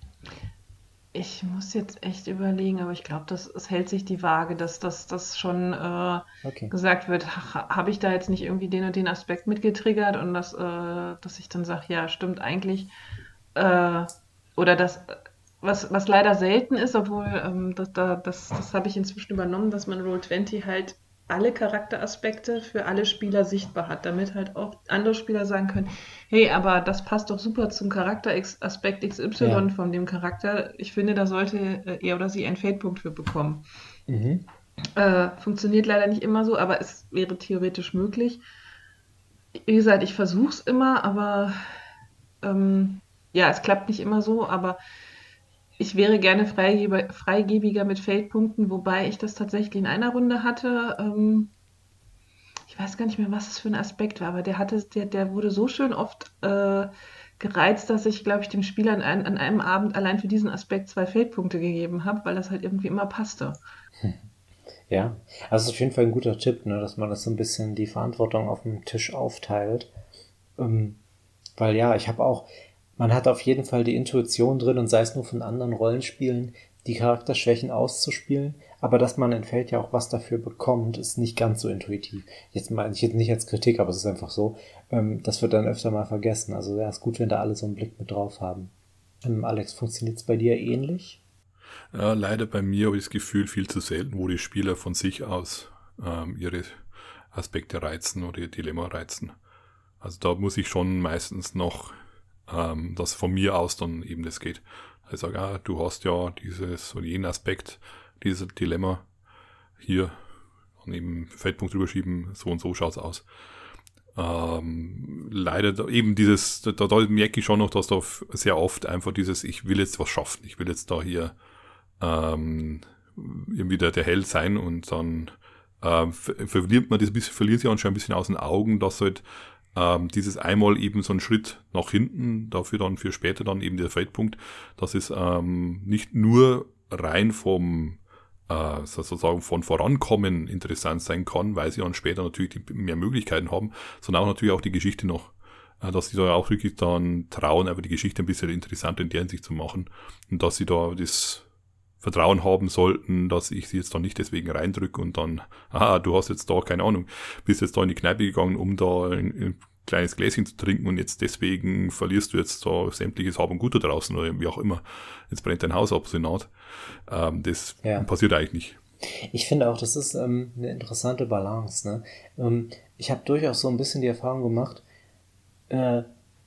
Ich muss jetzt echt überlegen, aber ich glaube, das, es hält sich die Waage, dass das schon äh, okay. gesagt wird, habe ich da jetzt nicht irgendwie den und den Aspekt mitgetriggert und das, äh, dass ich dann sage, ja, stimmt eigentlich. Äh, oder das, was, was leider selten ist, obwohl ähm, das, das, das habe ich inzwischen übernommen, dass man Roll20 halt alle Charakteraspekte für alle Spieler sichtbar hat, damit halt auch andere Spieler sagen können, hey, aber das passt doch super zum Charakteraspekt XY ja. von dem Charakter. Ich finde, da sollte äh, er oder sie einen Fade-Punkt für bekommen. Mhm. Äh, funktioniert leider nicht immer so, aber es wäre theoretisch möglich. Wie gesagt, ich versuche es immer, aber ähm, ja, es klappt nicht immer so, aber ich wäre gerne freigebiger mit Feldpunkten, wobei ich das tatsächlich in einer Runde hatte. Ähm, ich weiß gar nicht mehr, was es für ein Aspekt war, aber der hatte, der, der wurde so schön oft äh, gereizt, dass ich, glaube ich, dem Spieler an, ein, an, einem Abend allein für diesen Aspekt zwei Feldpunkte gegeben habe, weil das halt irgendwie immer passte. Ja, also auf jeden Fall ein guter Tipp, ne, dass man das so ein bisschen die Verantwortung auf dem Tisch aufteilt. Ähm, weil ja, ich habe auch, man hat auf jeden Fall die Intuition drin und sei es nur von anderen Rollenspielen, die Charakterschwächen auszuspielen, aber dass man Feld ja auch was dafür bekommt, ist nicht ganz so intuitiv. Jetzt meine ich jetzt nicht als Kritik, aber es ist einfach so. Ähm, das wird dann öfter mal vergessen. Also ja, ist gut, wenn da alle so einen Blick mit drauf haben. Ähm, Alex, funktioniert es bei dir ähnlich? Ja, leider bei mir habe ich das Gefühl viel zu selten, wo die Spieler von sich aus ähm, ihre Aspekte reizen oder ihr Dilemma reizen. Also da muss ich schon meistens noch ähm, dass von mir aus dann eben das geht. Ich sage, ah, du hast ja dieses oder jenen Aspekt, dieses Dilemma hier und eben Feldpunkt rüberschieben, so und so schaut's aus. Ähm, leider eben dieses, da, da merke ich schon noch, dass da sehr oft einfach dieses, ich will jetzt was schaffen, ich will jetzt da hier ähm, irgendwie der, der Held sein und dann äh, verliert man das bisschen, verliert sich anscheinend ein bisschen aus den Augen, dass halt ähm, dieses einmal eben so ein Schritt nach hinten, dafür dann für später dann eben der Feldpunkt, dass es ähm, nicht nur rein vom äh, sozusagen von Vorankommen interessant sein kann, weil sie dann später natürlich mehr Möglichkeiten haben, sondern auch natürlich auch die Geschichte noch äh, dass sie da auch wirklich dann trauen, aber die Geschichte ein bisschen interessant in der Hinsicht zu machen und dass sie da das Vertrauen haben sollten, dass ich sie jetzt da nicht deswegen reindrücke und dann, ah, du hast jetzt da, keine Ahnung, bist jetzt da in die Kneipe gegangen, um da ein, ein kleines Gläschen zu trinken und jetzt deswegen verlierst du jetzt da sämtliches Hab und Gut da draußen oder wie auch immer. Jetzt brennt dein Haus ab, Senat. Ähm, das ja. passiert eigentlich nicht. Ich finde auch, das ist ähm, eine interessante Balance. Ne? Ähm, ich habe durchaus so ein bisschen die Erfahrung gemacht, äh,